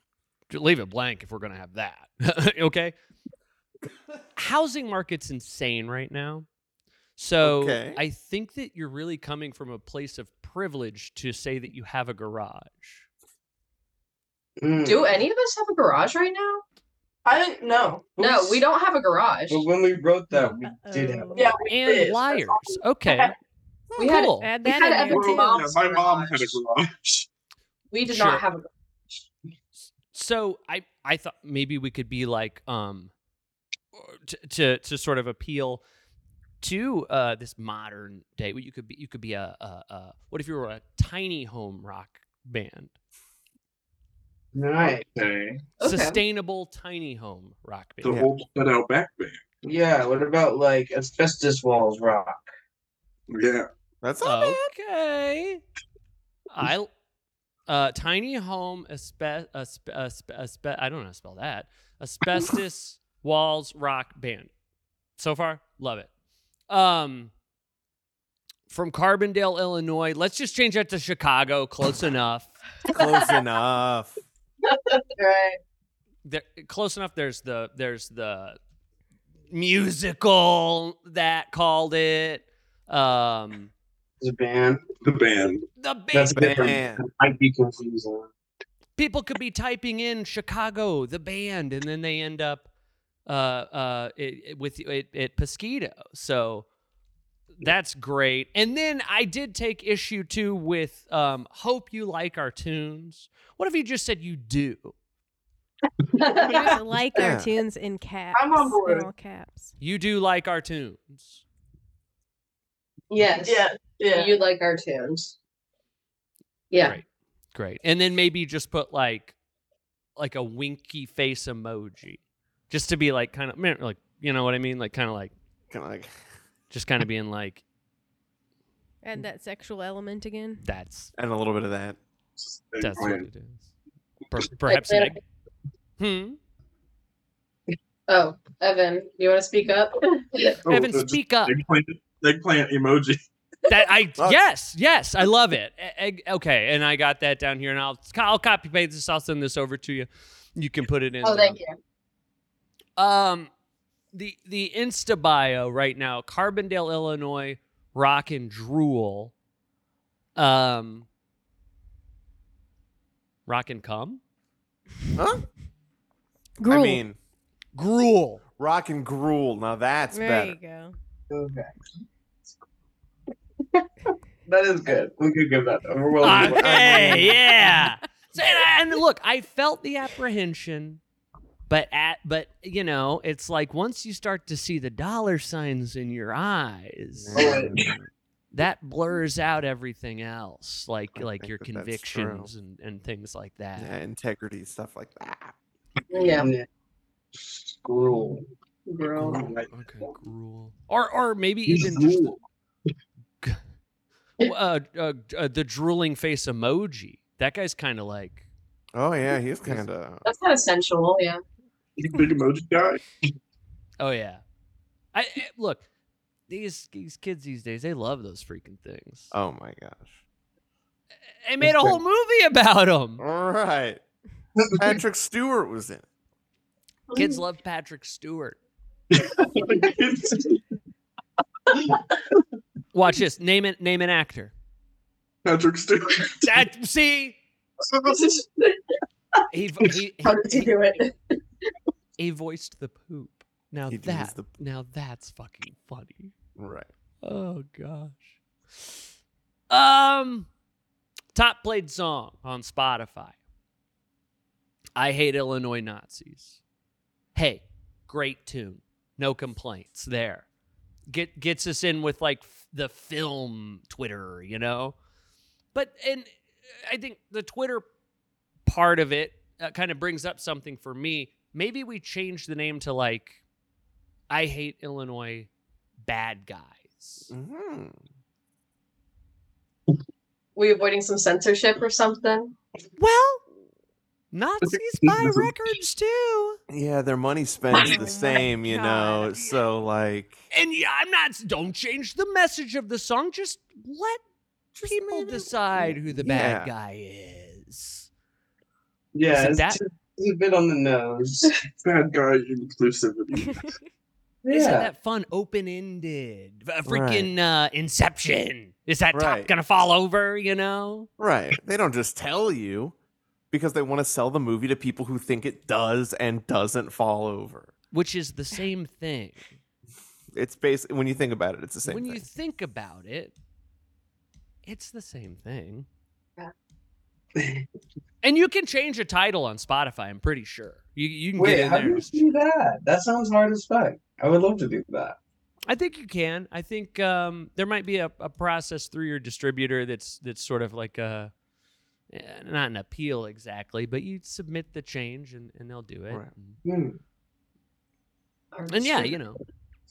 Just leave it blank if we're gonna have that. okay. Housing market's insane right now. So Okay. I think that you're really coming from a place of privilege to say that you have a garage. Mm. Do any of us have a garage right now? I no. No, we don't have a garage. But when we wrote that, we Uh, did have. Uh-oh. Yeah, we And did. liars. Okay. We had- cool. Add We that had in there Evan too. Bob- Yeah, my mom had a garage. We did Sure. not have a garage. so I I thought maybe we could be like um to to, to sort of appeal to uh, this modern day. You could be you could be a, a, a what if you were a tiny home rock band, Nice. Okay. Okay. sustainable tiny home rock The band. Yeah. old cut out back band. Yeah, what about like asbestos walls rock? Yeah. That's not Oh. bad. Okay, I uh, tiny home aspe- aspe- aspe- aspe- I don't know how to spell that asbestos walls rock band. So far, love it. Um, from Carbondale, Illinois. Let's just change that to Chicago. Close enough. Close enough. Right. there, close enough. There's the there's the musical that called it. Um, It's a band. The band. the big That's different. Man. Might be confusing. people could be typing in Chicago the band, and then they end up uh uh it, it- with it at Pesquito. So that's great. And then I did take issue too with um, hope you like our tunes. What if you just said you do? You guys like Yeah. our tunes in caps. I'm on board. In all caps. You do like our tunes. yes. Yeah, yeah. You like our tunes. Yeah. Great. Great. And then maybe just put like like a winky face emoji, just to be like kind of like you know what I mean, like kind of like Kind of like just kind of being like Add that sexual element again. that's and a little bit of that. Just that's what eggplant. it is. Per- perhaps an egg. Hmm. Oh, Evan, you want to speak up? Oh, Evan, so just speak up. Eggplant, eggplant emoji. That I Fuck. yes, yes, I love it. E- egg- okay, and I got that down here, and I'll I'll copy paste this. I'll send this over to you. You can put it in. oh, the- thank you. Um, the the Insta bio right now, Carbondale, Illinois, rock and drool. Um, rock and cum, Huh? Gruel. I mean, gruel. rock and gruel. Now that's there better. you go. Okay. That is good. We could give that. We're Oh, Ah, willing to- Okay, Uh, yeah. So, and and look, I felt the apprehension, but at but you know, it's like once you start to see the dollar signs in your Oh, eyes, that blurs out everything else, like I like think your that that's true. convictions and and things like that. Yeah, integrity stuff like that. Yeah, Scroll. girl. Gruel. Right. Okay, gruel. Or or maybe even just Drool. the, uh, uh, uh, the drooling face emoji. That guy's kind of like Oh yeah, he's kind of. That's not essential. Yeah. You Big emoji guy. Oh yeah, I I- look these these kids these days they love those freaking things. Oh my gosh. they made a whole movie about them. All right. Patrick Stewart was in. it. Kids love Patrick Stewart. Watch this. Name it. Name an actor. Patrick Stewart. That see he vo- he, How did he, you do it? he voiced the poop. Now He did voice that the- now that's fucking funny. Right. Oh gosh. Um top played song on Spotify. I hate Illinois Nazis. Hey, great tune. No complaints there. Get gets us in with like f- the film Twitter, you know. But and I think the Twitter part of it uh, kind of brings up something for me. Maybe we change the name to like I hate Illinois bad guys. hmm Were you avoiding some censorship or something? Well, Nazis buy records too. Yeah, their money spends Oh the same, you know. God. So like, And yeah, I'm not. Don't change the message of the song. Just let people decide who the bad Yeah. guy is. Yeah, Isn't it's, that- too- it's a bit on the nose. Bad guy inclusivity. Isn't Yeah. that fun? Open ended. A freaking uh, Inception. Is that top Right. gonna fall over? You know. right? They don't just tell you because they want to sell the movie to people who think it does and doesn't fall over. Which is the same thing. It's basically when you think about it, it's the same when thing. you think about it, it's the same thing. Yeah. and you can change a title on Spotify. I'm pretty sure you you can get Wait, in how there. and do you just- do that? That sounds hard as fuck. I would love to do that. I think you can. I think um, there might be a, a process through your distributor that's that's sort of like a eh, not an appeal exactly, but you submit the change and, and they'll do it. Right. Hmm. And yeah, you know,